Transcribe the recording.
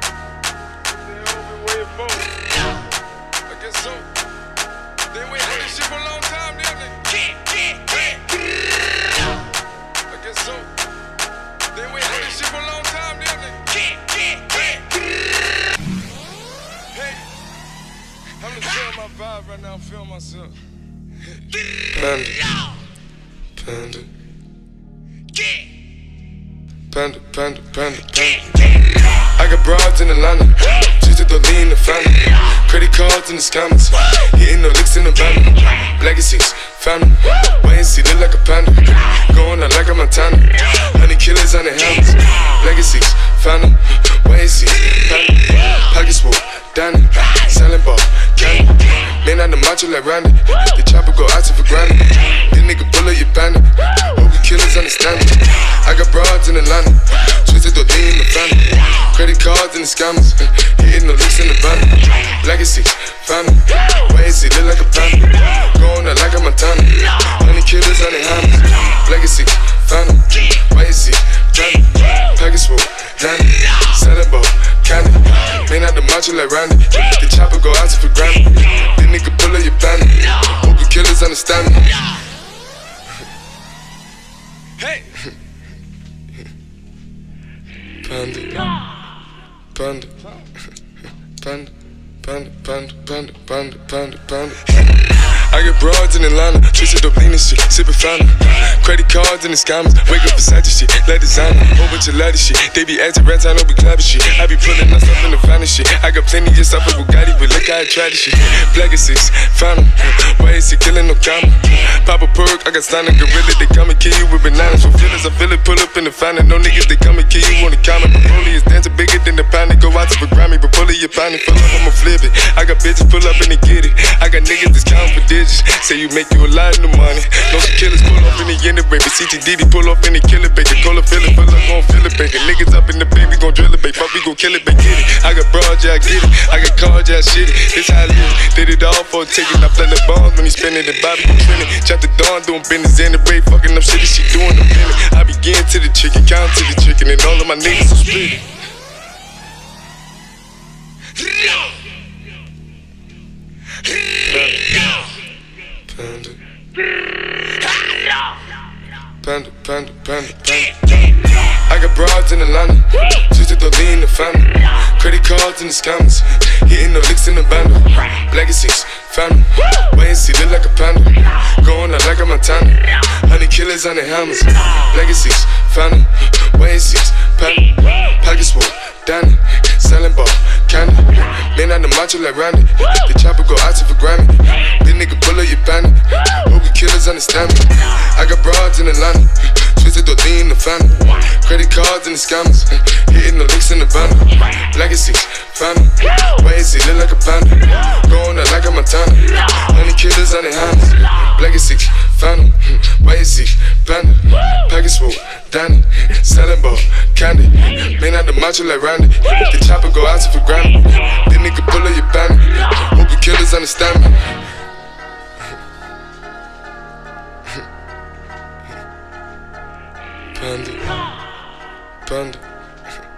shit for a long time, it. Hey, I'm just feeling my vibe right now. I'm feeling myself. Panda. Panda. Panda, panda, panda, panda. I got broads in Atlanta. Just to the lean the Fanta. Credit cards in the scammers. Hitting the licks in the van. Legacies, family. Wait and see, look like a panda. Going out like a Montana. Honey killers on the helmets. Macho like Randy. The chopper go out for granted. This nigga bullet, you bandit. Hope the killers understand it. I got broads in Atlanta. Twisted the lean in the Fanta. Credit cards and the scammers. Hitting the licks in the van. Legacies, family. Wait and see, look like a panda. Going out like a Montana. Honey killers on their hammers. Legacies, family. Wait and see, family. Package full, Danny. Selling ball. Man out the macho like Randy. The chopper go out for granted. This nigga pull up your bandit. Hope the killers understand me. Hey! Panda. Panda. Panda. Panda, panda, panda, panda, panda, panda. I get broads in Atlanta, twisted up lean and shit, sippin' fountain. Credit cards and the scammers, wake up beside shit, let Desiigner, whole bunch of lattice shit. They be acting rats, I know we clapping shit. I be pulling up in the finest shit. I got plenty just off of Bugatti, but look how I try this shit. Black is 'em. Why is he killing no comma? Pop a perk, I got standing gorilla, they come and kill you with bananas. For feelings, I feel it, pull up in the fountain. No niggas, they come and kill you on the counter. Broly is dancing bigger than the pound. Go out to the Grammy, but pull it, your pound, pull up, I'ma flip it. I got bitches pull up and they get it. I got niggas that's counting for Say you make you a lot of money. No killers pull off in the end baby. CTDD pull off in the killer baby. Call it, feel it, pull up, gon' feel it, baby. Niggas up in the baby, gon' drill it, baby. Fuck, we gon' kill it, baby. Get it. I got broad, yeah, I get it. I got cards, yeah, shit it. It's how I live. Did it all for a ticket. I play the bombs when he spinning the Bobby gon' spin it. Chop the dawn, doing business in the break. Fucking up shit, she doing the minute. I begin to the chicken, count to the chicken, and all of my niggas are split. Panda, panda, panda, panda. I got broads in Atlanta, twisted the lean the Fanta. Credit cards and the scammers, hitting the licks in the bundle. Legacies, family, wait and see, look like a panda. Going out like a Montana, honey killers on the hammers. Legacies, family, wait and see, panda. Pockets full, Danny, selling ball, candy. Man on the macho like Randy, the chopper go out for Grammy. This nigga pull up your bandit, hope the killers understand me. I got broads in Atlanta, twisted the lean the Fanta. Credit cards and the scammers, hitting the licks in the bundle. Legacies, family, wait and see, look like a panda. Going out like a Montana, honey killers on the hammers. Legacies, family, wait and see, panda. Package full, Danny, selling ball, candy. Man out the macho like Randy, the chopper go out for Grammy. This nigga pull up your bandit, hope the killers understand me. Panda, panda,